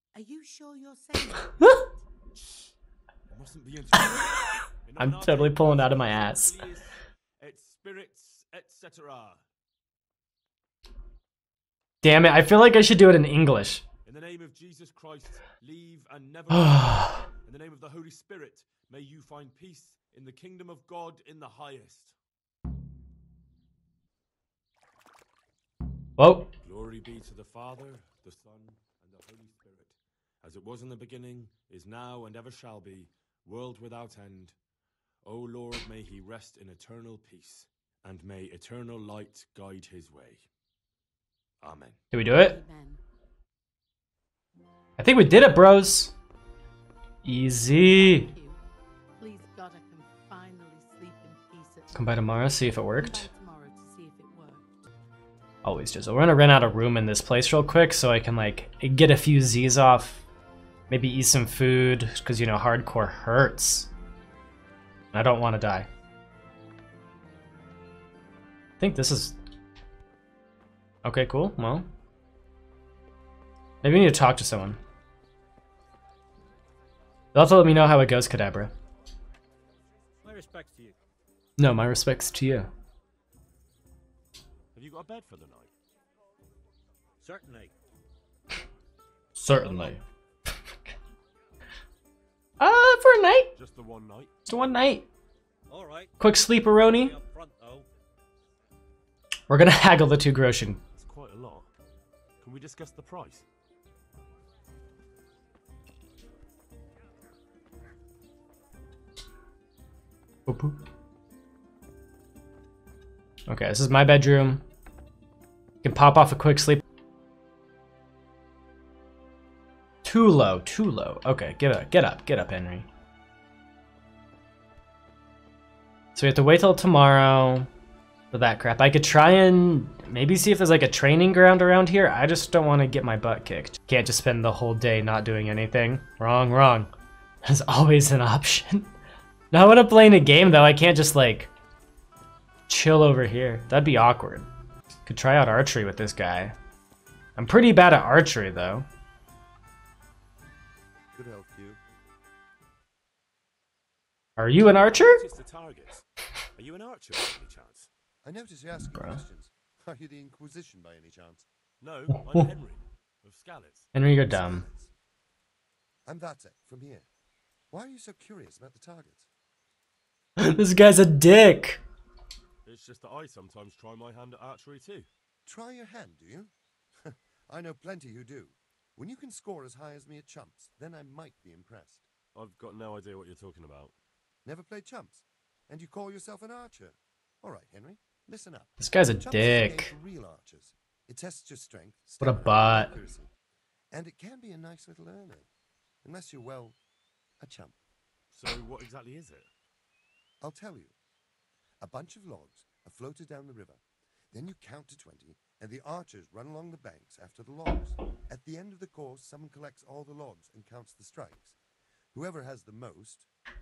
Are you sure you're saying that? You mustn't be into I'm totally pulling out of my ass. Et spirits, etc. Damn it, I feel like I should do it in English. In the name of Jesus Christ, leave and never. In the name of the Holy Spirit, may you find peace in the kingdom of God in the highest. Whoa. Glory be to the Father, the Son, and the Holy Spirit, as it was in the beginning, is now, and ever shall be, world without end. O Lord, may he rest in eternal peace, and may eternal light guide his way. Amen. Did we do it? Amen. I think we did it, bros. Easy. Please God, I can finally sleep in peace Come by tomorrow, see if it worked. by tomorrow to see if it worked. Always does. We're gonna rent out a room in this place real quick so I can like get a few Z's off. Maybe eat some food, because you know, hardcore hurts. And I don't want to die. I think this is... Okay, cool. Well. Maybe we need to talk to someone. You'll have to let me know how it goes, Kadabra. My respects to you. No, my respects to you. Have you got a bed for the night? Certainly. Certainly. Uh, for a night. Just the one night? Just one night. All right. Quick sleeperoni. Be up front. We're gonna haggle the two groschen. It's quite a lot. Can we discuss the price? Boop, boop. Okay, this is my bedroom. You can pop off a quick sleep. Too low, too low. Okay, get up, get up, get up, Henry. So we have to wait till tomorrow for that crap. I could try and maybe see if there's like a training ground around here. I just don't want to get my butt kicked. Can't just spend the whole day not doing anything. Wrong, wrong. There's always an option. Now want to play in a game though. I can't just like chill over here. That'd be awkward. Could try out archery with this guy. I'm pretty bad at archery though. Could help you. Are you an archer? Notice the targets. Are you an archer by any chance? I notice you asking Bruh. questions. Are you the Inquisition by any chance? No, I'm Henry of Skalitz. Henry, you're dumb. Silence. I'm Vatsek from here. Why are you so curious about the target? this guy's a dick. It's just that I sometimes try my hand at archery too. Try your hand, do you? I know plenty who do. When you can score as high as me at chumps, then I might be impressed. I've got no idea what you're talking about. Never played chumps? And you call yourself an archer? All right, Henry, listen up. This guy's a Chumps is a dick. for real archers. It tests your strength. What a stamina, and bot. And it can be a nice little earner. Unless you're, well, a chump. So what exactly is it? I'll tell you. A bunch of logs are floated down the river. Then you count to 20, and the archers run along the banks after the logs. At the end of the course, someone collects all the logs and counts the strikes. Whoever has the most,